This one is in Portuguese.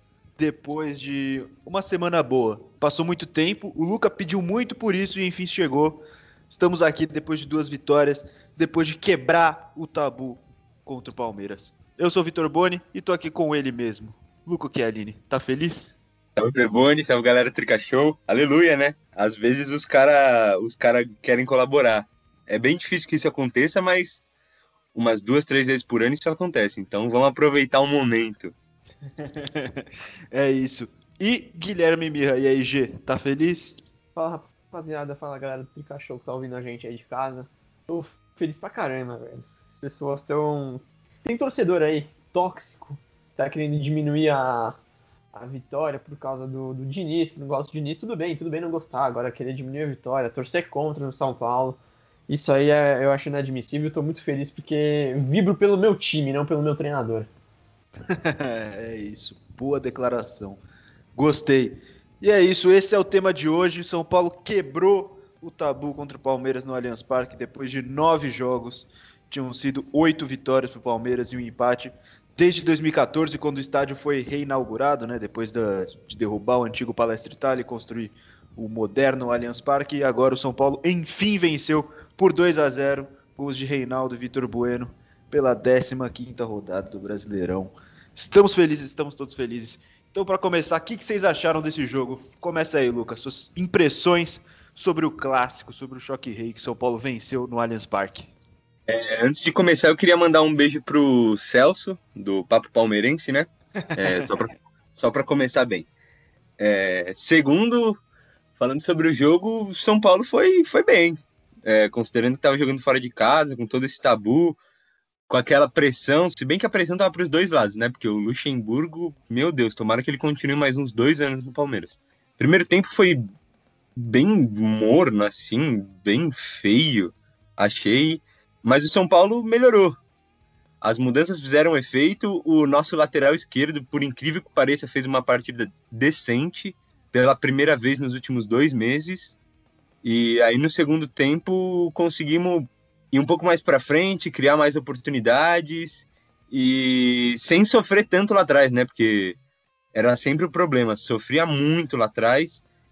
depois de uma semana boa. Passou muito tempo, o Luca pediu muito por isso e enfim chegou. Estamos aqui depois de duas vitórias, depois de quebrar o tabu contra o Palmeiras. Eu sou o Vitor Boni e tô aqui com ele mesmo. Luca Chialini, tá feliz? Salve Boni, salve galera do Trica Show. Aleluia, né? Às vezes os caras os cara querem colaborar. É bem difícil que isso aconteça, mas umas duas, três vezes por ano isso acontece. Então vamos aproveitar o momento. é isso. E Guilherme Mirra, e aí, G, tá feliz? Fala, rapaziada, fala galera do Show que tá ouvindo a gente aí de casa. Tô feliz pra caramba, velho. As pessoas estão. Tem torcedor aí, tóxico, tá querendo diminuir a, a vitória por causa do, do Diniz, que não gosta do Diniz, tudo bem, tudo bem não gostar. Agora querer diminuir a vitória, torcer contra no São Paulo. Isso aí é, eu acho inadmissível. Estou muito feliz porque vibro pelo meu time, não pelo meu treinador. é isso, boa declaração. Gostei. E é isso, esse é o tema de hoje. São Paulo quebrou o tabu contra o Palmeiras no Allianz Parque depois de nove jogos. Tinham sido oito vitórias para o Palmeiras e um empate desde 2014, quando o estádio foi reinaugurado, né, depois da, de derrubar o antigo Palestra Itália e construir o moderno Allianz Parque, agora o São Paulo enfim venceu por 2 a 0 gols de Reinaldo e Vitor Bueno pela 15ª rodada do Brasileirão. Estamos felizes, estamos todos felizes. Então, para começar, o que, que vocês acharam desse jogo? Começa aí, Lucas, suas impressões sobre o clássico, sobre o choque rei que São Paulo venceu no Allianz Parque. É, antes de começar, eu queria mandar um beijo pro Celso, do Papo Palmeirense, né? É, só, pra, só pra começar bem. É, segundo, falando sobre o jogo, o São Paulo foi, foi bem. É, considerando que estava jogando fora de casa, com todo esse tabu, com aquela pressão, se bem que a pressão tava para os dois lados, né? Porque o Luxemburgo, meu Deus, tomara que ele continue mais uns dois anos no Palmeiras. Primeiro tempo foi bem morno, assim, bem feio, achei. Mas o São Paulo melhorou. As mudanças fizeram efeito. O nosso lateral esquerdo, por incrível que pareça, fez uma partida decente pela primeira vez nos últimos dois meses. E aí no segundo tempo conseguimos ir um pouco mais para frente, criar mais oportunidades e sem sofrer tanto lá atrás, né? Porque era sempre o problema, sofria muito lá atrás